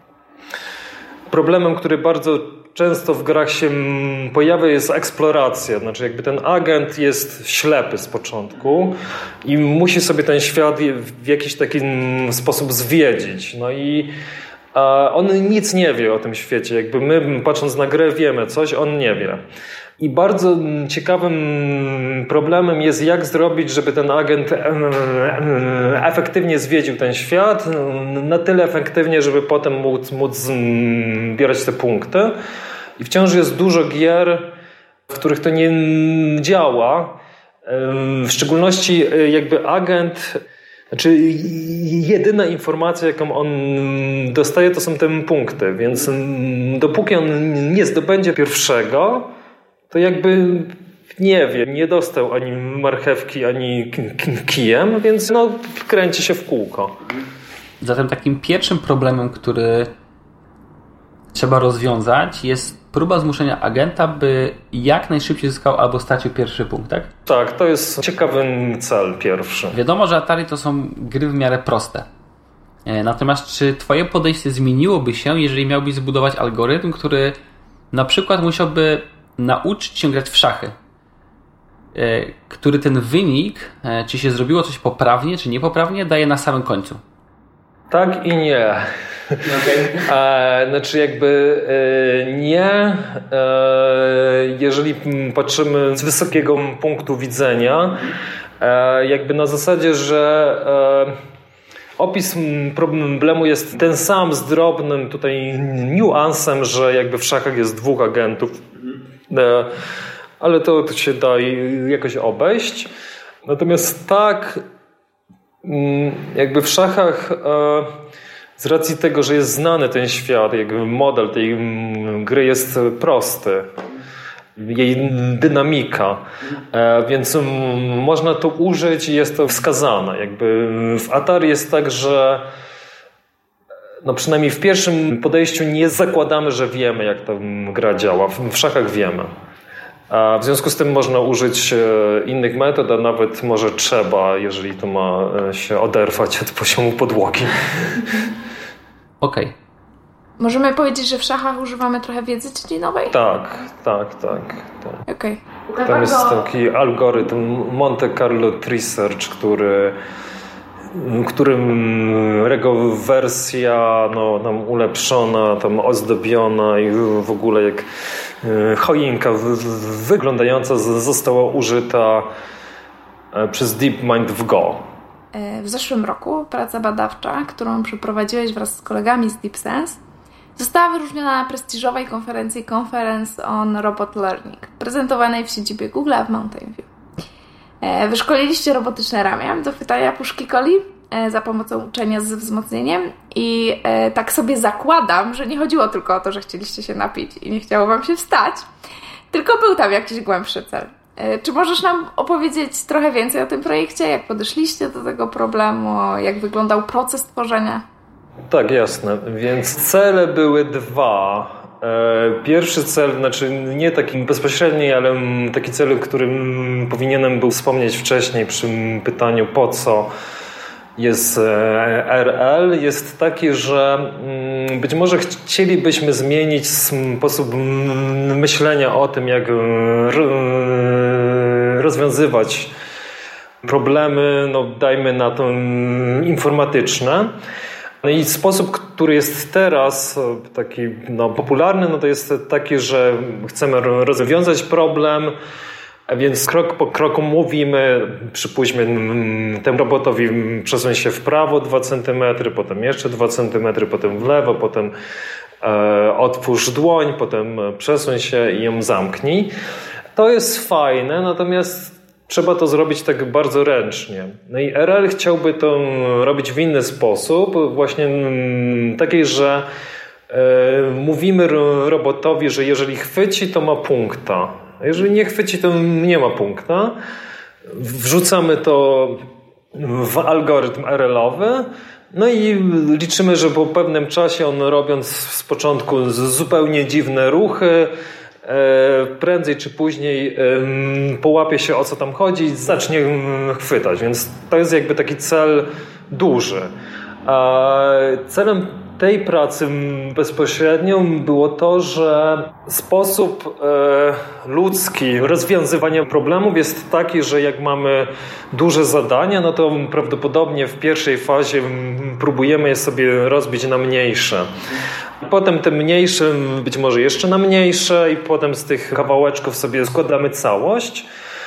problemem, który bardzo często w grach się mm, pojawia jest eksploracja. Znaczy jakby ten agent jest ślepy z początku i musi sobie ten świat w jakiś taki sposób zwiedzić. No i on nic nie wie o tym świecie. Jakby my, patrząc na grę, wiemy coś, on nie wie. I bardzo ciekawym problemem jest, jak zrobić, żeby ten agent efektywnie zwiedził ten świat, na tyle efektywnie, żeby potem móc, móc zbierać te punkty. I wciąż jest dużo gier, w których to nie działa. W szczególności jakby agent znaczy, jedyna informacja, jaką on dostaje, to są te punkty, więc dopóki on nie zdobędzie pierwszego, to jakby nie wie, nie dostał ani marchewki, ani kijem, więc no, kręci się w kółko. Zatem takim pierwszym problemem, który trzeba rozwiązać, jest próba zmuszenia agenta, by jak najszybciej zyskał albo stracił pierwszy punkt, tak? Tak, to jest ciekawy cel pierwszy. Wiadomo, że Atari to są gry w miarę proste. E, natomiast czy twoje podejście zmieniłoby się, jeżeli miałbyś zbudować algorytm, który na przykład musiałby nauczyć się grać w szachy? E, który ten wynik, e, czy się zrobiło coś poprawnie, czy niepoprawnie, daje na samym końcu. Tak i nie. Okay. E, znaczy jakby e, nie, e, jeżeli patrzymy z wysokiego punktu widzenia, jakby na zasadzie, że opis problemu jest ten sam z drobnym tutaj niuansem, że jakby w szachach jest dwóch agentów ale to, to się da jakoś obejść. Natomiast tak, jakby w szachach, e, z racji tego, że jest znany ten świat, jakby model tej mm, gry jest prosty, jej dynamika, e, więc można to użyć i jest to wskazane. Jakby w Atari jest tak, że no przynajmniej w pierwszym podejściu nie zakładamy, że wiemy, jak ta gra działa. W szachach wiemy. A w związku z tym można użyć e, innych metod, a nawet może trzeba, jeżeli to ma e, się oderwać od poziomu podłogi. Okej. Okay. Możemy powiedzieć, że w szachach używamy trochę wiedzy dziedzinowej? Tak, tak, tak. tak. Okay. Tam jest taki algorytm Monte Carlo Research, który którym rego wersja no, tam ulepszona, tam ozdobiona i w ogóle jak e, choinka wyglądająca została użyta e, przez DeepMind w Go. E, w zeszłym roku praca badawcza, którą przeprowadziłeś wraz z kolegami z DeepSense, została wyróżniona na prestiżowej konferencji Conference on Robot Learning, prezentowanej w siedzibie Google w Mountain View. E, wyszkoliliście robotyczne ramię do chwytania puszki coli e, za pomocą uczenia z wzmocnieniem i e, tak sobie zakładam, że nie chodziło tylko o to, że chcieliście się napić i nie chciało Wam się wstać, tylko był tam jakiś głębszy cel. Czy możesz nam opowiedzieć trochę więcej o tym projekcie? Jak podeszliście do tego problemu? Jak wyglądał proces tworzenia? Tak, jasne. Więc cele były dwa. E, pierwszy cel, znaczy nie taki bezpośredni, ale taki cel, którym powinienem był wspomnieć wcześniej przy pytaniu po co jest e, RL, jest taki, że być może chcielibyśmy zmienić sposób myślenia o tym, jak rozwiązywać problemy, no dajmy na to informatyczne. No i sposób, który jest teraz taki no, popularny, no to jest taki, że chcemy rozwiązać problem, więc krok po kroku mówimy, przypuśćmy temu robotowi przesuń się w prawo 2 cm, potem jeszcze 2 cm, potem w lewo, potem e, otwórz dłoń, potem przesuń się i ją zamknij. To jest fajne, natomiast trzeba to zrobić tak bardzo ręcznie. No i RL chciałby to robić w inny sposób, właśnie mm, takiej, że e, mówimy robotowi, że jeżeli chwyci, to ma punkta. Jeżeli nie chwyci, to nie ma punkta. Wrzucamy to w algorytm RL-owy. No i liczymy, że po pewnym czasie on robiąc z początku zupełnie dziwne ruchy, prędzej czy później połapie się o co tam chodzi i zacznie chwytać. Więc to jest jakby taki cel duży. A celem tej pracy bezpośrednio było to, że sposób e, ludzki rozwiązywania problemów jest taki, że jak mamy duże zadania, no to prawdopodobnie w pierwszej fazie próbujemy je sobie rozbić na mniejsze. Potem te mniejsze, być może jeszcze na mniejsze, i potem z tych kawałeczków sobie składamy całość.